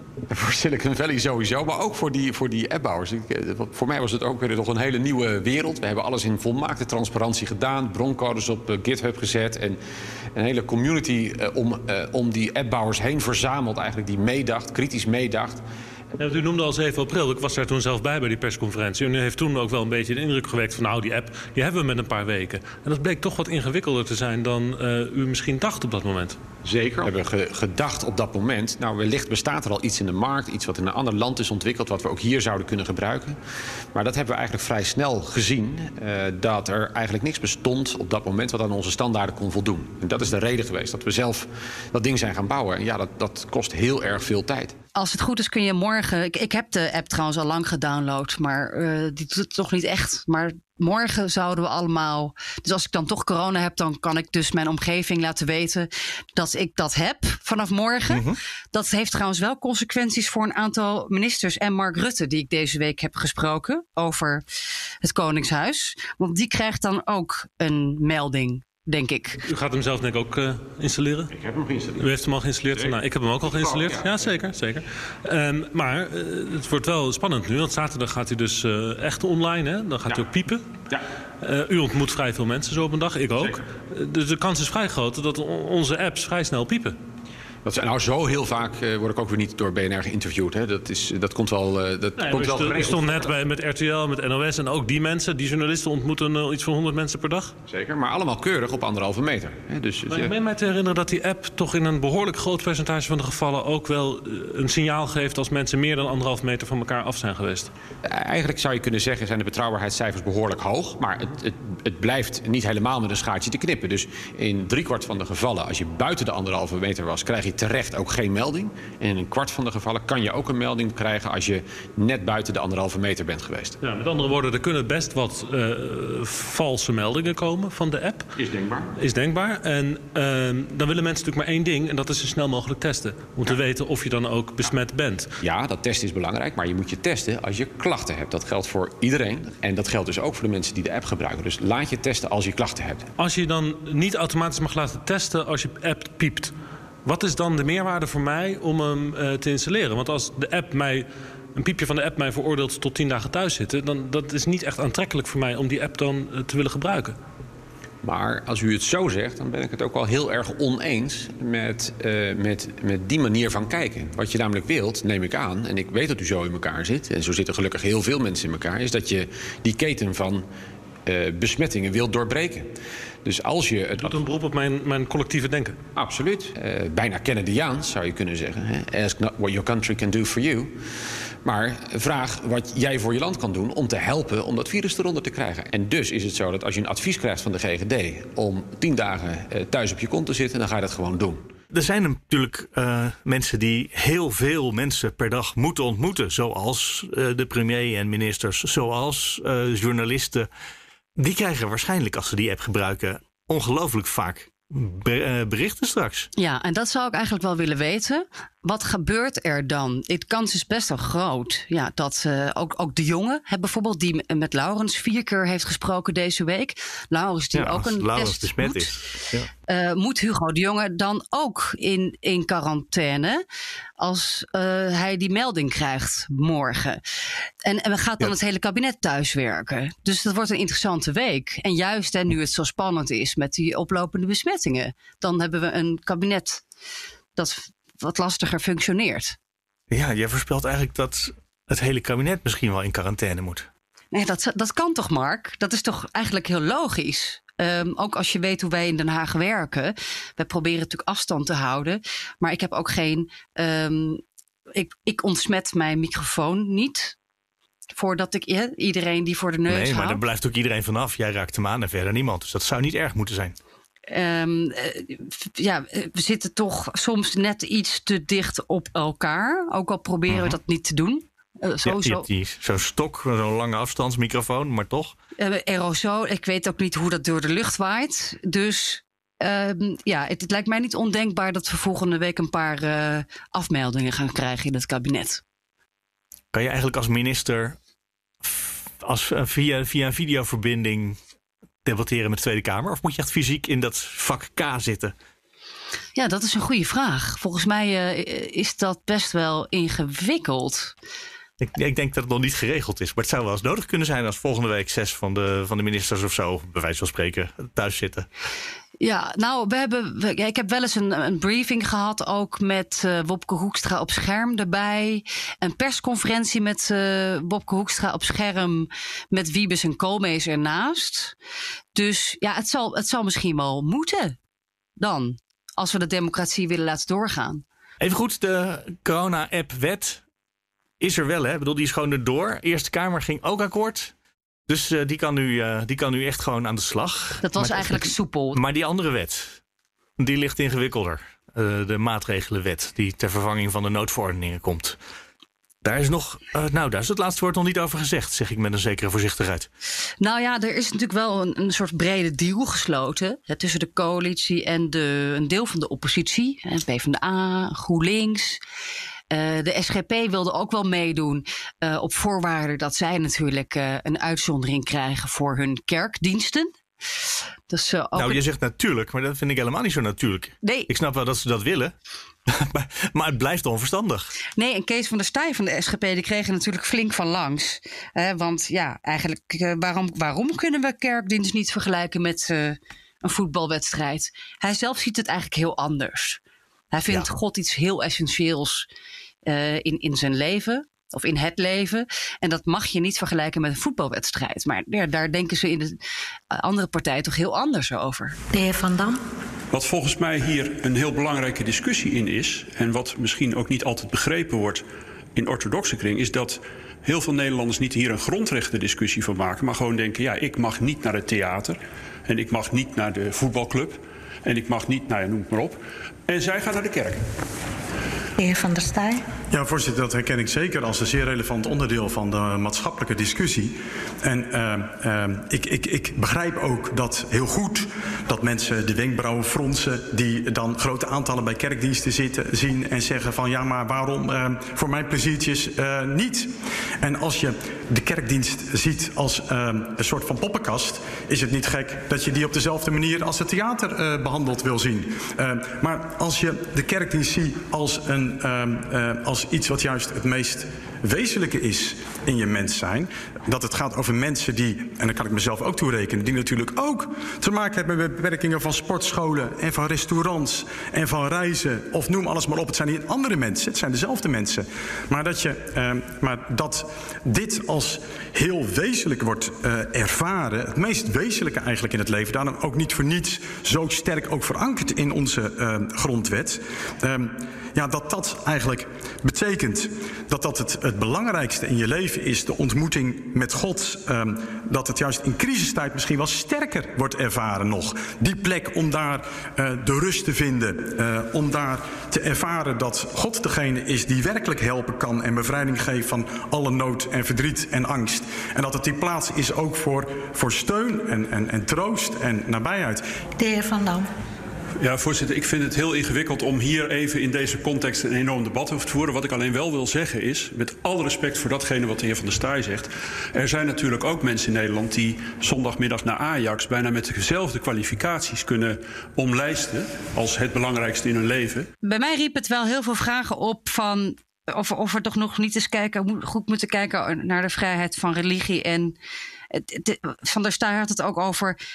Voor Silicon Valley sowieso, maar ook voor die, voor die appbouwers. Eh, voor mij was het ook weer nog een hele nieuwe wereld. We hebben alles in volmaakte transparantie gedaan. Broncodes op eh, GitHub gezet. En een hele community om, om die appbouwers heen verzameld. Eigenlijk die meedacht, kritisch meedacht. U noemde al 7 april. Ik was daar toen zelf bij bij die persconferentie. En u heeft toen ook wel een beetje de indruk gewekt van... nou, die app die hebben we met een paar weken. En dat bleek toch wat ingewikkelder te zijn dan eh, u misschien dacht op dat moment. Zeker. We hebben ge- gedacht op dat moment, nou wellicht bestaat er al iets in de markt, iets wat in een ander land is ontwikkeld, wat we ook hier zouden kunnen gebruiken. Maar dat hebben we eigenlijk vrij snel gezien, eh, dat er eigenlijk niks bestond op dat moment wat aan onze standaarden kon voldoen. En dat is de reden geweest dat we zelf dat ding zijn gaan bouwen. En ja, dat, dat kost heel erg veel tijd. Als het goed is kun je morgen... Ik, ik heb de app trouwens al lang gedownload, maar eh, die doet het toch niet echt. Maar morgen zouden we allemaal... Dus als ik dan toch corona heb, dan kan ik dus mijn omgeving laten weten... dat ik dat heb vanaf morgen. Dat heeft trouwens wel consequenties voor een aantal ministers... en Mark Rutte, die ik deze week heb gesproken over het Koningshuis. Want die krijgt dan ook een melding, denk ik. U gaat hem zelf denk ik ook eh, installeren? Ik heb hem geïnstalleerd. U heeft hem al geïnstalleerd? Nou, ik heb hem ook al geïnstalleerd. Ja, zeker. zeker. Ehm, maar eh, het wordt wel spannend nu. Want zaterdag gaat hij dus eh, echt online. Hè? Dan gaat hij ook piepen. Ja. Eh, u ontmoet vrij veel mensen zo op een dag. Ik ook. Dus de kans is vrij groot dat on- onze apps vrij snel piepen. Dat nou, zo heel vaak eh, word ik ook weer niet door BNR geïnterviewd. Hè. Dat, is, dat komt wel. eh, dat Nee, komt wel geregeld. stond net bij, met RTL, met NOS en ook die mensen, die journalisten ontmoeten eh, iets van 100 mensen per dag. Zeker, maar allemaal keurig op anderhalve meter. Hè. Dus, Maar ik meen mij te herinneren dat die app toch in een behoorlijk groot percentage van de gevallen ook wel een signaal geeft als mensen meer dan anderhalf meter van elkaar af zijn geweest. Eigenlijk zou je kunnen zeggen, zijn de betrouwbaarheidscijfers behoorlijk hoog. Maar het, het, het blijft niet helemaal met een schaartje te knippen. Dus in driekwart van de gevallen, als je buiten de anderhalve meter was, krijg je terecht ook geen melding. En in een kwart van de gevallen kan je ook een melding krijgen als je net buiten de anderhalve meter bent geweest. Ja, met andere woorden, er kunnen best wat eh, valse meldingen komen van de app. Is denkbaar. Is denkbaar. En ehm, dan willen mensen natuurlijk maar één ding, en dat is zo snel mogelijk testen. Om te weten of je dan ook besmet bent. Ja, dat testen is belangrijk, maar je moet je testen als je klachten hebt. Dat geldt voor iedereen. En dat geldt dus ook voor de mensen die de app gebruiken. Dus laat je testen als je klachten hebt. Als je dan niet automatisch mag laten testen als je app piept. Wat is dan de meerwaarde voor mij om hem eh, te installeren? Want als de app mij, een piepje van de app mij veroordeelt tot 10 dagen thuis zitten, dan dat is niet echt aantrekkelijk voor mij om die app dan eh, te willen gebruiken. Maar als u het zo zegt, dan ben ik het ook wel heel erg oneens met, eh, met, met die manier van kijken. Wat je namelijk wilt, neem ik aan, en ik weet dat u zo in elkaar zit, en zo zitten gelukkig heel veel mensen in elkaar, is dat je die keten van besmettingen wilt doorbreken. Dus als je het Doet een beroep op mijn, mijn collectieve denken. Absoluut. Eh, bijna Kennedyaans zou je kunnen zeggen. Hè? Ask not what your country can do for you. Maar vraag wat jij voor je land kan doen om te helpen om dat virus eronder te krijgen. En dus is het zo dat als je een advies krijgt van de GGD om tien dagen eh, thuis op je kont te zitten, dan ga je dat gewoon doen. Er zijn natuurlijk eh, mensen die heel veel mensen per dag moeten ontmoeten. Zoals eh, de premier en ministers, zoals eh, journalisten. Die krijgen waarschijnlijk, als ze die app gebruiken, ongelooflijk vaak eh, berichten straks. Ja, en dat zou ik eigenlijk wel willen weten. Wat gebeurt er dan? De kans is best wel groot. Ja, dat uh, ook, ook de jongen, hè, bijvoorbeeld, die met Laurens vier keer heeft gesproken deze week. Laurens, die ja, ook een Laurens test moet, is. Ja. uh, moet Hugo de Jonge dan ook in, in quarantaine als uh, hij die melding krijgt morgen. En, en gaat dan Ja. het hele kabinet thuiswerken. Dus dat wordt een interessante week. En juist hè, nu het zo spannend is met die oplopende besmettingen, dan hebben we een kabinet dat wat lastiger functioneert. ja, jij voorspelt eigenlijk dat het hele kabinet misschien wel in quarantaine moet. Nee, dat, dat kan toch, Mark? Dat is toch eigenlijk heel logisch? Ehm, ook als je weet hoe wij in Den Haag werken. We proberen natuurlijk afstand te houden. Maar ik heb ook geen. ehm, ik, ik ontsmet mijn microfoon niet. Voordat ik iedereen die voor de neus Nee, maar daar blijft ook iedereen vanaf. Jij raakt hem aan en verder niemand. Dus dat zou niet erg moeten zijn. Ehm, eh, ja, eh, we zitten toch soms net iets te dicht op elkaar. Ook al proberen we dat niet te doen. Eh, Ja, je sowieso. hebt die- zo'n stok, zo'n lange afstandsmicrofoon, maar toch. Eh, aerosol. Ik weet ook niet hoe dat door de lucht waait. Dus ehm, ja, het, het lijkt mij niet ondenkbaar dat we volgende week een paar eh, afmeldingen gaan krijgen in het kabinet. Kan je eigenlijk als minister als, eh, via, via een videoverbinding debatteren met de Tweede Kamer? Of moet je echt fysiek in dat vak K zitten? Ja, dat is een goede vraag. Volgens mij eh, is dat best wel ingewikkeld. Ik, ik denk dat het nog niet geregeld is. Maar het zou wel eens nodig kunnen zijn als volgende week zes van de, van de ministers of zo, bij wijze van spreken, thuis zitten. Ja, nou, we hebben, ik heb wel eens een, een briefing gehad, ook met eh, Wopke Hoekstra op scherm erbij. Een persconferentie met eh Wopke Hoekstra op scherm, met Wiebes en Koolmees ernaast. Dus ja, het zal, het zal misschien wel moeten dan, als we de democratie willen laten doorgaan. Even goed, de corona-app-wet is er wel, hè? Ik bedoel, die is gewoon erdoor. Eerste Kamer ging ook akkoord. Dus eh, die, kan nu, eh, die kan nu echt gewoon aan de slag. Dat was Maar- eigenlijk soepel. Maar die andere wet, die ligt ingewikkelder. Eh, de maatregelenwet die ter vervanging van de noodverordeningen komt. Daar is nog, nou, daar is het laatste woord nog niet over gezegd, zeg ik met een zekere voorzichtigheid. Nou ja, er is natuurlijk wel een, een soort brede deal gesloten hè, tussen de coalitie en de, een deel van de oppositie. hè, PvdA, GroenLinks. Eh, de SGP wilde ook wel meedoen eh, op voorwaarde dat zij natuurlijk eh, een uitzondering krijgen voor hun kerkdiensten. Dus, nou, je zegt natuurlijk, maar dat vind ik helemaal niet zo natuurlijk. Nee. Ik snap wel dat ze dat willen, maar, maar het blijft onverstandig. Nee, en Kees van der Staaij van de SGP die kregen natuurlijk flink van langs. Hè, want ja, eigenlijk, waarom, waarom kunnen we kerkdienst niet vergelijken met eh, een voetbalwedstrijd? Hij zelf ziet het eigenlijk heel anders. Hij vindt Ja. God iets heel essentieels eh, in, in zijn leven. Of in het leven. En dat mag je niet vergelijken met een voetbalwedstrijd. Maar ja, daar denken ze in de andere partij toch heel anders over. De heer Van Dam. Wat volgens mij hier een heel belangrijke discussie in is, en wat misschien ook niet altijd begrepen wordt in orthodoxe kring, is dat heel veel Nederlanders niet hier een grondrechtendiscussie van maken, maar gewoon denken: ja, ik mag niet naar het theater en ik mag niet naar de voetbalclub en ik mag niet, nou ja, noem het maar op. En zij gaan naar de kerk. Heer Van der Staaij. Ja, voorzitter, dat herken ik zeker als een zeer relevant onderdeel van de maatschappelijke discussie. En uh, uh, ik, ik, ik begrijp ook dat heel goed dat mensen de wenkbrauwen fronsen die dan grote aantallen bij kerkdiensten zitten, zien en zeggen van ja, maar waarom uh, voor mijn pleziertjes niet? En als je de kerkdienst ziet als een soort van poppenkast, is het niet gek dat je die op dezelfde manier als het theater behandeld wil zien. maar als je de kerkdienst ziet als een als iets wat juist het meest wezenlijke is in je mens zijn. Dat het gaat over mensen die, en daar kan ik mezelf ook toerekenen, die natuurlijk ook te maken hebben met beperkingen van sportscholen en van restaurants en van reizen. Of noem alles maar op. Het zijn niet andere mensen, het zijn dezelfde mensen. Maar dat, je, uh, maar dat dit als heel wezenlijk wordt uh, ervaren, het meest wezenlijke eigenlijk in het leven, daarom ook niet voor niets zo sterk ook verankerd in onze uh, grondwet. Um, ja, dat dat eigenlijk betekent dat dat het, het belangrijkste in je leven is, de ontmoeting met God. Um, dat het juist in crisistijd misschien wel sterker wordt ervaren nog. Die plek om daar uh, de rust te vinden, uh, om daar te ervaren dat God degene is die werkelijk helpen kan en bevrijding geeft van alle nood en verdriet en angst. En dat het die plaats is ook voor, voor steun en, en, en troost en nabijheid. De heer Van Dam. Ja, voorzitter, ik vind het heel ingewikkeld om hier even in deze context een enorm debat over te voeren. Wat ik alleen wel wil zeggen is, met alle respect voor datgene wat de heer Van der Staaij zegt. Er zijn natuurlijk ook mensen in Nederland die zondagmiddag naar Ajax bijna met dezelfde kwalificaties kunnen omlijsten als het belangrijkste in hun leven. Bij mij riep het wel heel veel vragen op van of, of we toch nog niet eens kijken, goed moeten kijken naar de vrijheid van religie en van der Staaij had het ook over